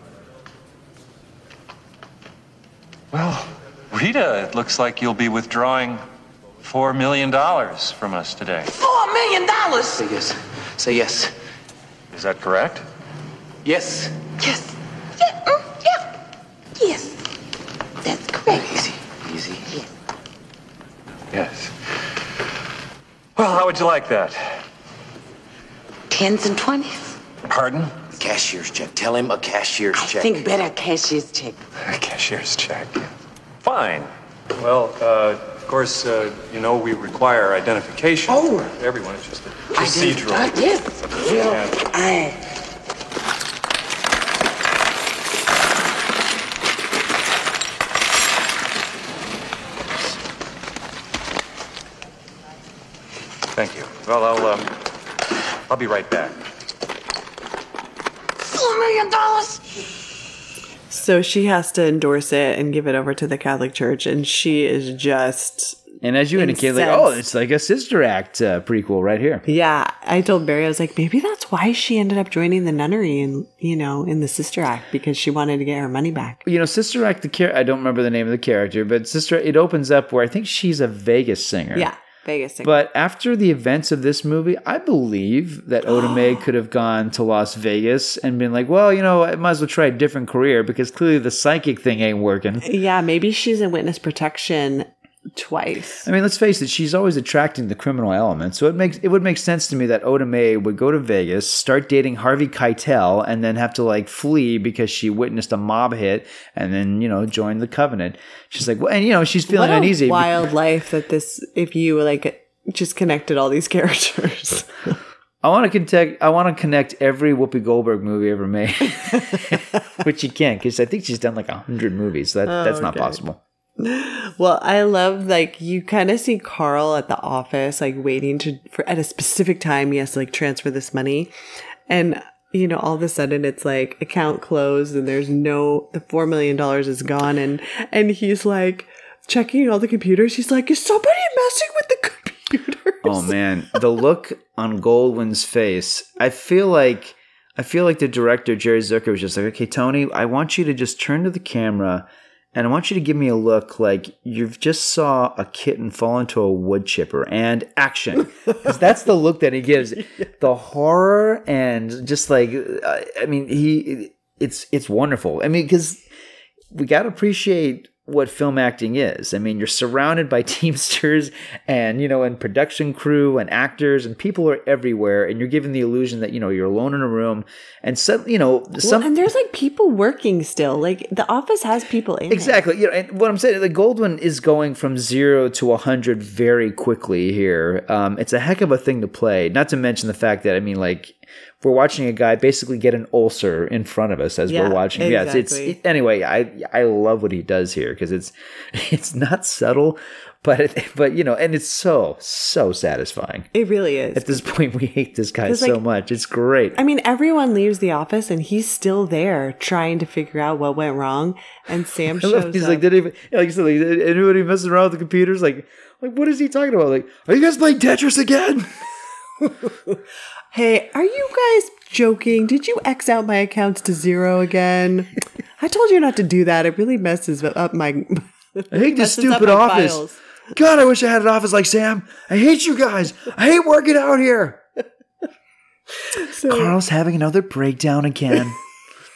Well, Rita, it looks like you'll be withdrawing four million dollars from us today. Four million dollars! Say yes. Say yes. Is that correct? Yes. Yes. Yeah. mm, yeah. Yes. That's correct. Easy. Easy. Yes. Yes. Well, how would you like that? Tens and twenties. Pardon? Cashier's check. Tell him a cashier's check. I check. think better cashier's check. A cashier's check. Fine. Well, uh, of course, uh, you know we require identification. Oh. for Everyone, it's just a I did- procedural. uh, yes. Well, Yeah. I. Thank you. Well, I'll um, I'll be right back. Four million dollars? So she has to endorse it and give it over to the Catholic Church, and she is just And as you indicated, like, oh, it's like a Sister Act uh, prequel right here. yeah. I told Barry I was like, maybe that's why she ended up joining the nunnery and you know in the Sister Act because she wanted to get her money back. You know, Sister Act, the char- I don't remember the name of the character, but Sister, it opens up where I think she's a Vegas singer. Yeah, Vegas. But after the events of this movie, I believe that Oda Mae could have gone to Las Vegas and been like, well, you know, I might as well try a different career because clearly the psychic thing ain't working. yeah, maybe she's in witness protection twice. I mean, let's face it, she's always attracting the criminal element. So it makes it would make sense to me that Oda Mae would go to Vegas, start dating Harvey Keitel, and then have to like flee because she witnessed a mob hit and then, you know, join the covenant. She's like, well, and you know, she's feeling uneasy. wild life that this. If you like just connected all these characters. I want to connect. I want to connect every Whoopi Goldberg movie ever made, which you can't because I think she's done like a hundred movies. So that that's oh, not okay. possible. Well, I love like you kind of see Carl at the office, like waiting to for at a specific time. He has to like transfer this money, and you know, all of a sudden it's like account closed, and there's no the four million dollars is gone, and and he's like checking all the computers. He's like, is somebody messing with the computer? Oh man, the look on Goldwyn's face. I feel like I feel like the director Jerry Zucker was just like, "Okay, Tony, I want you to just turn to the camera and I want you to give me a look like you've just saw a kitten fall into a wood chipper and action." Cuz that's the look that he gives. The horror and just like uh, I mean, he it's it's wonderful. I mean, cuz we got to appreciate what film acting is. I mean, you're surrounded by teamsters and, you know, and production crew and actors and people are everywhere and you're given the illusion that, you know, you're alone in a room and some, you know, some well, and there's like people working still. Like the office has people in it. Exactly. You know, and what I'm saying, the Goldwyn is going from zero to 100 very quickly here. Um, it's a heck of a thing to play. Not to mention the fact that, I mean, like, we're watching a guy basically get an ulcer in front of us as Yeah, we're watching. Yes, it's exactly. anyway. I I love what he does here because it's it's not subtle, but it, but you know, and it's so so satisfying. It really is. At this point, we hate this guy so like, much. It's great. I mean, everyone leaves the office and he's still there trying to figure out what went wrong. And Sam shows he's up. like, did even like you said, like, did anybody messing around with the computers? Like, like what is he talking about? Like, are you guys playing Tetris again? hey, are you guys joking? Did you X out my accounts to zero again? I told you not to do that. It really messes up my. I hate this stupid office. files. God, I wish I had an office like Sam. I hate you guys. I hate working out here. Carl's having another breakdown again.